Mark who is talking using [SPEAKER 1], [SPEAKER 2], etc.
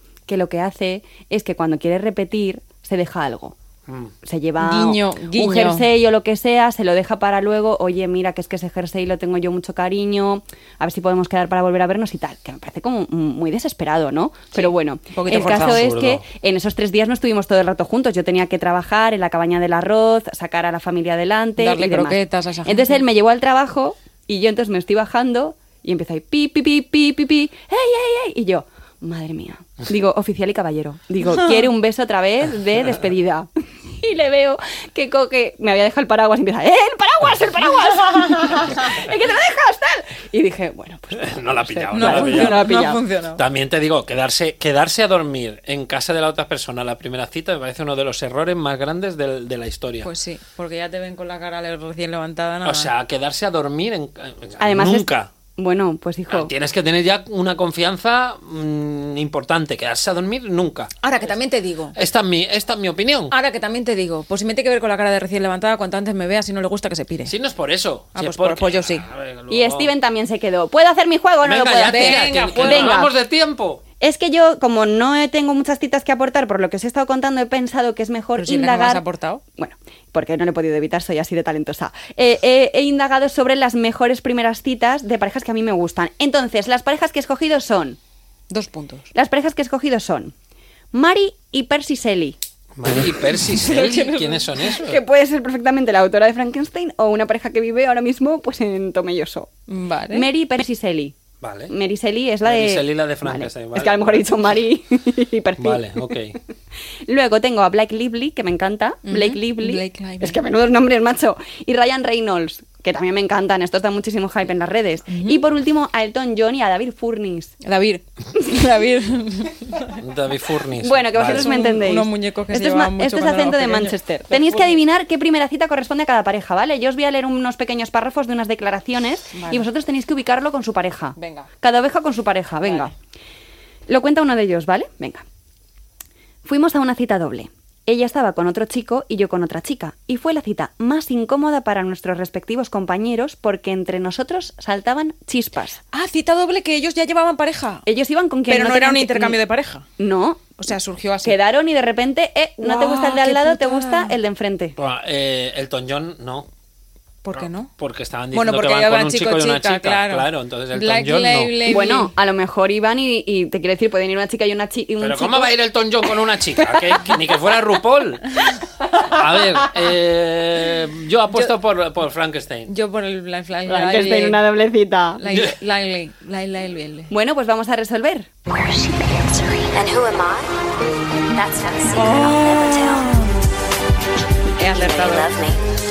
[SPEAKER 1] que lo que hace es que cuando quiere repetir, se deja algo. Se lleva
[SPEAKER 2] Guiño, guiño.
[SPEAKER 1] un jersey o lo que sea, se lo deja para luego, oye, mira, que es que ese jersey lo tengo yo mucho cariño, a ver si podemos quedar para volver a vernos y tal, que me parece como muy desesperado, ¿no? Pero bueno,
[SPEAKER 2] poquito
[SPEAKER 1] el caso
[SPEAKER 3] forzado.
[SPEAKER 1] es
[SPEAKER 3] Absurdo.
[SPEAKER 1] que en esos tres días no estuvimos todo el rato juntos, yo tenía que trabajar en la cabaña del arroz, sacar a la familia adelante.
[SPEAKER 2] Darle
[SPEAKER 1] y demás.
[SPEAKER 2] croquetas a esa gente.
[SPEAKER 1] Entonces él me llevó al trabajo y yo entonces me estoy bajando y empieza ahí, pi, pi, pi, pi, pi, pi, ey, ey, ey, y yo... Madre mía. Digo, oficial y caballero. Digo, quiere un beso otra vez de despedida. Y le veo que coge, me había dejado el paraguas y empieza, ¡eh, el paraguas, el paraguas! ¡El que te lo dejas, tal! Y dije, bueno, pues
[SPEAKER 3] No la ha pillado,
[SPEAKER 1] No
[SPEAKER 3] no la ha
[SPEAKER 1] funciona.
[SPEAKER 3] pillado.
[SPEAKER 1] lo ha pillado.
[SPEAKER 2] ha funcionado.
[SPEAKER 3] También te digo, quedarse, quedarse a dormir en casa de la otra persona a la primera cita me parece uno de los errores más grandes del- de la historia.
[SPEAKER 2] Pues sí, porque ya te ven con la cara le- recién levantada. nada.
[SPEAKER 3] o sea, quedarse a dormir en,
[SPEAKER 1] además... es-
[SPEAKER 3] nunca.
[SPEAKER 1] bueno, pues hijo,
[SPEAKER 3] Tienes que tener ya una confianza mm, importante. Quedarse a dormir nunca.
[SPEAKER 2] ahora que también te digo.
[SPEAKER 3] Esta es mi, esta es mi opinión.
[SPEAKER 2] Ahora que también te digo, pues si me tiene que ver con la cara de recién levantada, cuanto antes me vea, si no le gusta que se pire.
[SPEAKER 3] Si no es por eso.
[SPEAKER 2] Ah,
[SPEAKER 3] si
[SPEAKER 2] pues
[SPEAKER 3] es porque-
[SPEAKER 2] por- pues yo sí.
[SPEAKER 3] A ver,
[SPEAKER 1] y
[SPEAKER 3] luego-
[SPEAKER 1] Steven también se quedó. ¿Puedo hacer mi juego o no
[SPEAKER 3] Venga,
[SPEAKER 1] lo
[SPEAKER 2] pues
[SPEAKER 1] puedo
[SPEAKER 3] ya,
[SPEAKER 1] hacer?
[SPEAKER 3] tira, que- que nos
[SPEAKER 1] Venga.
[SPEAKER 3] vamos de tiempo.
[SPEAKER 1] Es que yo, como no he- tengo muchas citas que aportar por lo que os he estado contando, he pensado que es mejor
[SPEAKER 2] Pero si las
[SPEAKER 1] indagar.
[SPEAKER 2] has aportado.
[SPEAKER 1] Bueno, porque no lo he podido evitar, soy así de talentosa. Eh, eh, he indagado sobre las mejores primeras citas de parejas que a mí me gustan. Entonces, las parejas que he escogido son.
[SPEAKER 2] Dos puntos.
[SPEAKER 1] Las parejas que he escogido son. Mari y Percy Shelley.
[SPEAKER 3] Mari y Percy, Shelley, ¿quiénes son esos?
[SPEAKER 1] Que puede ser perfectamente la autora de Frankenstein o una pareja que vive ahora mismo pues en Tomelloso.
[SPEAKER 2] Vale.
[SPEAKER 1] Mary y Percy Shelley.
[SPEAKER 3] Vale.
[SPEAKER 1] Mary Shelley es la
[SPEAKER 3] Mary
[SPEAKER 1] de.
[SPEAKER 3] Shelley, la de Frankenstein,
[SPEAKER 1] Es que a
[SPEAKER 3] vale.
[SPEAKER 1] lo mejor he dicho Mary y Percy.
[SPEAKER 3] Vale, ok.
[SPEAKER 1] Luego tengo a Blake Lively, que me encanta. Blake, Lively.
[SPEAKER 2] Blake Lively.
[SPEAKER 1] Es que menudos nombres, macho. Y Ryan Reynolds, que también me encantan. Estos dan muchísimo hype en las redes. Y por último, a Elton John y a David Furnis.
[SPEAKER 2] David. David.
[SPEAKER 3] David Furnis.
[SPEAKER 1] Bueno, que vosotros
[SPEAKER 2] Son
[SPEAKER 1] me entendéis.
[SPEAKER 2] unos muñecos que se
[SPEAKER 1] esto es,
[SPEAKER 2] llevaban mucho
[SPEAKER 1] esto es
[SPEAKER 2] cuando
[SPEAKER 1] acento de
[SPEAKER 2] éramos pequeños.
[SPEAKER 1] Manchester. Tenéis que adivinar qué primera cita corresponde a cada pareja, ¿vale? Yo os voy a leer unos pequeños párrafos de unas declaraciones
[SPEAKER 2] Vale.
[SPEAKER 1] y vosotros tenéis que ubicarlo con su pareja.
[SPEAKER 2] Venga.
[SPEAKER 1] Cada oveja con su pareja, venga.
[SPEAKER 2] Vale.
[SPEAKER 1] Lo cuenta uno de ellos, ¿vale? Venga. Fuimos a una cita doble. Ella estaba con otro chico y yo con otra chica, y fue la cita más incómoda para nuestros respectivos compañeros porque entre nosotros saltaban chispas.
[SPEAKER 2] Ah, cita doble que ellos ya llevaban pareja.
[SPEAKER 1] Ellos iban con quien
[SPEAKER 2] Pero no era
[SPEAKER 1] tenían
[SPEAKER 2] un
[SPEAKER 1] que-
[SPEAKER 2] intercambio de pareja.
[SPEAKER 1] No,
[SPEAKER 2] O sea, surgió así.
[SPEAKER 1] quedaron y de repente, eh, no te
[SPEAKER 2] Guau,
[SPEAKER 1] gusta el de
[SPEAKER 2] qué
[SPEAKER 1] al lado, te
[SPEAKER 2] putada.
[SPEAKER 1] gusta el de enfrente.
[SPEAKER 3] Buah, eh, Elton John, no.
[SPEAKER 2] ¿Por
[SPEAKER 3] Ah.
[SPEAKER 2] qué no?
[SPEAKER 3] Porque estaban
[SPEAKER 2] Bueno,
[SPEAKER 3] diciendo
[SPEAKER 2] porque
[SPEAKER 3] que
[SPEAKER 2] ya
[SPEAKER 3] van con
[SPEAKER 2] van
[SPEAKER 3] un
[SPEAKER 2] chico,
[SPEAKER 3] chico, y una
[SPEAKER 2] chica,
[SPEAKER 3] chica.
[SPEAKER 2] claro.
[SPEAKER 3] Claro, entonces Elton
[SPEAKER 2] Black
[SPEAKER 3] John
[SPEAKER 2] Label.
[SPEAKER 3] no.
[SPEAKER 2] Lively.
[SPEAKER 1] Bueno, a lo mejor iban y, y te quiero decir, pueden ir una chica y una chica.
[SPEAKER 3] Pero ¿cómo va a ir Elton John con una chica? Que, que ni que fuera RuPaul. A ver, eh, yo apuesto por, por Frankenstein.
[SPEAKER 2] Yo por el Black Fly.
[SPEAKER 1] en una doblecita. Bueno, pues vamos a resolver.
[SPEAKER 4] And who am I? That's not a secret I'll never tell.
[SPEAKER 2] He
[SPEAKER 4] They
[SPEAKER 2] acertado.
[SPEAKER 4] love me.